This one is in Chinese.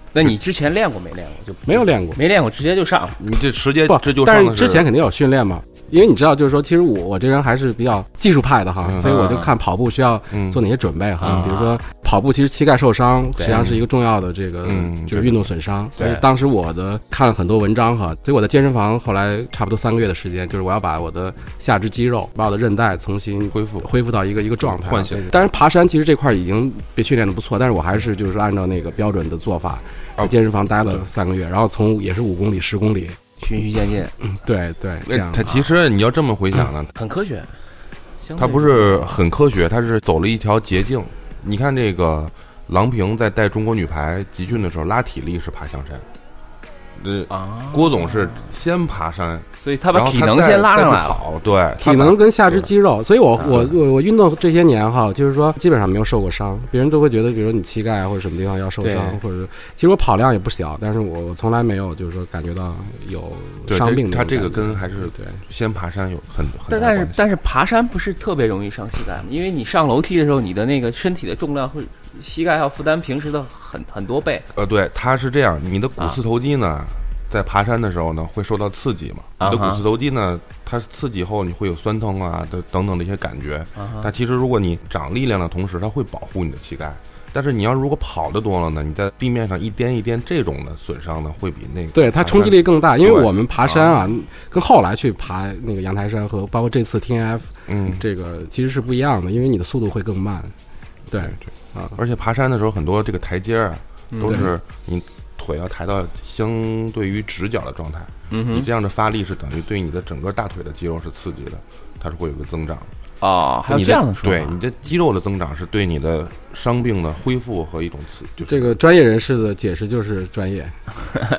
那你之前练过没练过？就没有练过。没练过，直接就上。你这直接不这就，但是之前肯定有训练嘛，因为你知道，就是说，其实我我这人还是比较技术派的哈，嗯所以我就看跑步需要嗯做哪些准备哈，嗯比如说跑步，其实膝盖受伤实际上是一个重要的这个嗯就是运动损伤，所以当时我的看了很多文章哈，所以我在健身房后来差不多三个月的时间，就是我要把我的下肢肌肉、把我的韧带重新恢复恢复到一个一个状态，唤醒当然爬山其实这块已经被训练的不错，但是我还是就是按照那个标准的做法，啊在健身房待了三个月，然后从也是五公里、十公里，循序渐进，对对，这样那它其实你要这么回想呢，很科学。相对它不是很科学，它是走了一条捷径。你看这个郎平在带中国女排集训的时候，拉体力是爬香山，呃，啊，郭总是先爬山，所以他把然后体能先拉再去上来了。跑，对，体能跟下肢肌肉，所以我啊我我我运动这些年哈，就是说基本上没有受过伤。别人都会觉得，比如说你膝盖啊或者什么地方要受伤，或者是其实我跑量也不小，但是我我从来没有就是说感觉到有对伤病的它这那种感觉。个跟还是对先爬山有很很但大关系但是但是爬山不是特别容易伤膝盖吗？因为你上楼梯的时候，你的那个身体的重量会膝盖要负担平时的很很多倍。呃，对，它是这样，你的股啊四头肌呢，在爬山的时候呢，会受到刺激嘛。啊你的股四头肌呢，它刺激后你会有酸痛啊的等等的一些感觉。啊但其实如果你长力量的同时，它会保护你的膝盖。但是你要如果跑得多了呢，你在地面上一颠一颠，这种的损伤呢，会比那个对它冲击力更大，因为我们爬山啊，跟后来去爬那个阳台山和包括这次 T N F 嗯，这个其实是不一样的，因为你的速度会更慢。对啊，而且爬山的时候很多这个台阶儿都是你腿要抬到相对于直角的状态，嗯哼，你这样的发力是等于对你的整个大腿的肌肉是刺激的，它是会有个增长。哦，还有你这样的说法。对你的肌肉的增长是对你的伤病的恢复和一种刺，就是这个专业人士的解释就是专业。